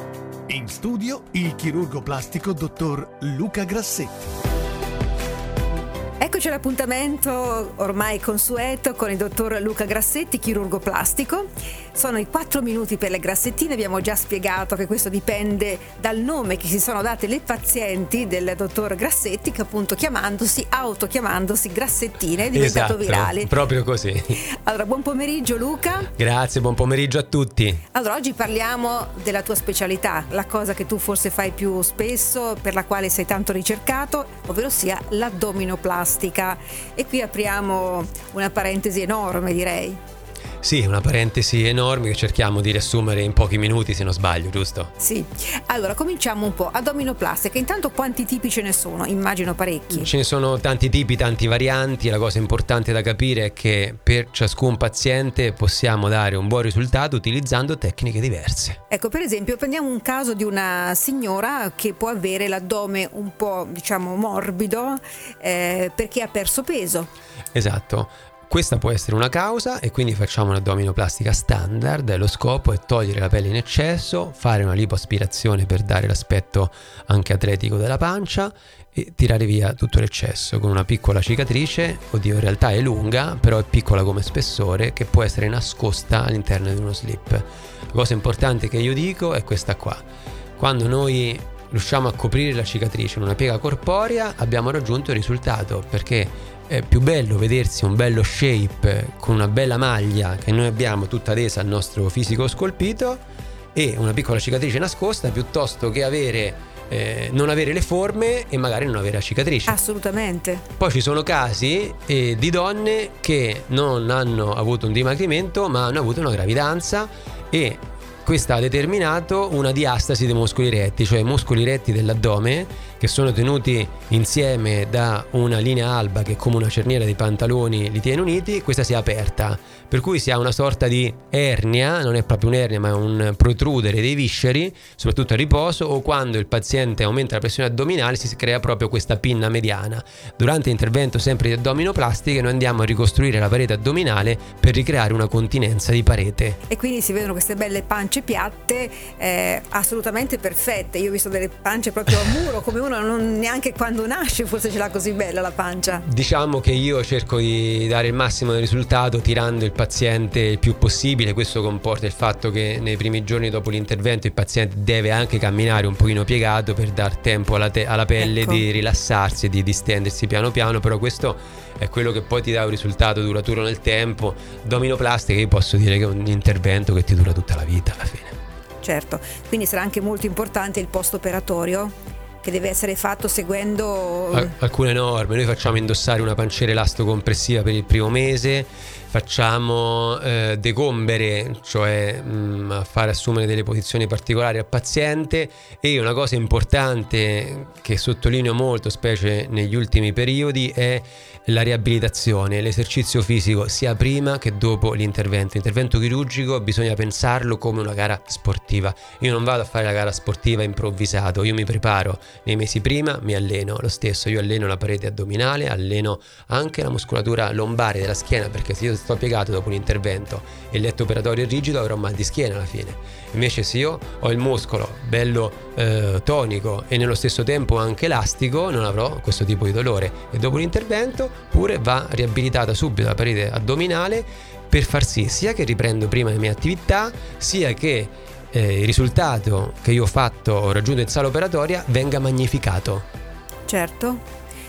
In studio il chirurgo plastico dottor Luca Grassetti. Eccoci all'appuntamento ormai consueto con il dottor Luca Grassetti, chirurgo plastico. Sono i 4 minuti per le grassettine, abbiamo già spiegato che questo dipende dal nome che si sono date le pazienti del dottor Grassetti che appunto chiamandosi, autochiamandosi Grassettine è diventato esatto, virale. Proprio così. Allora, buon pomeriggio Luca. Grazie, buon pomeriggio a tutti. Allora, oggi parliamo della tua specialità, la cosa che tu forse fai più spesso, per la quale sei tanto ricercato, ovvero sia l'addominoplastica. E qui apriamo una parentesi enorme, direi. Sì, una parentesi enorme che cerchiamo di riassumere in pochi minuti se non sbaglio, giusto? Sì. Allora, cominciamo un po'. Addominoplastica, intanto quanti tipi ce ne sono? Immagino parecchi. Ce ne sono tanti tipi, tanti varianti. La cosa importante da capire è che per ciascun paziente possiamo dare un buon risultato utilizzando tecniche diverse. Ecco, per esempio, prendiamo un caso di una signora che può avere l'addome un po', diciamo, morbido eh, perché ha perso peso. Esatto. Questa può essere una causa e quindi facciamo un'addominoplastica standard. Lo scopo è togliere la pelle in eccesso, fare una lipoaspirazione per dare l'aspetto anche atletico della pancia e tirare via tutto l'eccesso con una piccola cicatrice, oddio in realtà è lunga, però è piccola come spessore, che può essere nascosta all'interno di uno slip. La cosa importante che io dico è questa qua. Quando noi riusciamo a coprire la cicatrice in una piega corporea abbiamo raggiunto il risultato perché è più bello vedersi un bello shape con una bella maglia che noi abbiamo tutta adesa al nostro fisico scolpito e una piccola cicatrice nascosta piuttosto che avere eh, non avere le forme e magari non avere la cicatrice. Assolutamente. Poi ci sono casi eh, di donne che non hanno avuto un dimagrimento ma hanno avuto una gravidanza e questo ha determinato una diastasi dei muscoli retti, cioè i muscoli retti dell'addome che sono tenuti insieme da una linea alba che come una cerniera dei pantaloni li tiene uniti, questa si è aperta, per cui si ha una sorta di ernia, non è proprio un'ernia ma è un protrudere dei visceri, soprattutto a riposo o quando il paziente aumenta la pressione addominale si crea proprio questa pinna mediana. Durante l'intervento sempre di addominoplastiche noi andiamo a ricostruire la parete addominale per ricreare una continenza di parete. E quindi si vedono queste belle pance piatte eh, assolutamente perfette. Io ho visto delle pance proprio a muro come uno non neanche quando nasce forse ce l'ha così bella la pancia. Diciamo che io cerco di dare il massimo del risultato tirando il paziente il più possibile, questo comporta il fatto che nei primi giorni dopo l'intervento il paziente deve anche camminare un pochino piegato per dar tempo alla, te- alla pelle ecco. di rilassarsi e di distendersi piano piano, però questo è quello che poi ti dà un risultato duraturo nel tempo. Dominoplastica io posso dire che è un intervento che ti dura tutta la vita alla fine. Certo, quindi sarà anche molto importante il post operatorio che deve essere fatto seguendo alcune norme. Noi facciamo indossare una panciera elastocompressiva per il primo mese, facciamo eh, decombere, cioè mh, mm, fare assumere delle posizioni particolari al paziente e una cosa importante che sottolineo molto, specie negli ultimi periodi, è la riabilitazione, l'esercizio fisico sia prima che dopo l'intervento. L'intervento chirurgico bisogna pensarlo come una gara sportiva. Io non vado a fare la gara sportiva improvvisato, io mi preparo nei mesi prima, mi alleno lo stesso, io alleno la parete addominale, alleno anche la muscolatura lombare della schiena perché se io sto piegato dopo un intervento e il letto operatorio è rigido avrò mal di schiena alla fine. Invece se io ho il muscolo bello eh, tonico e nello stesso tempo anche elastico non avrò questo tipo di dolore e dopo l'intervento pure va riabilitata subito la parete addominale per far sì sia che riprendo prima le mie attività sia che eh, il risultato che io ho fatto, ho raggiunto in sala operatoria, venga magnificato. Certo.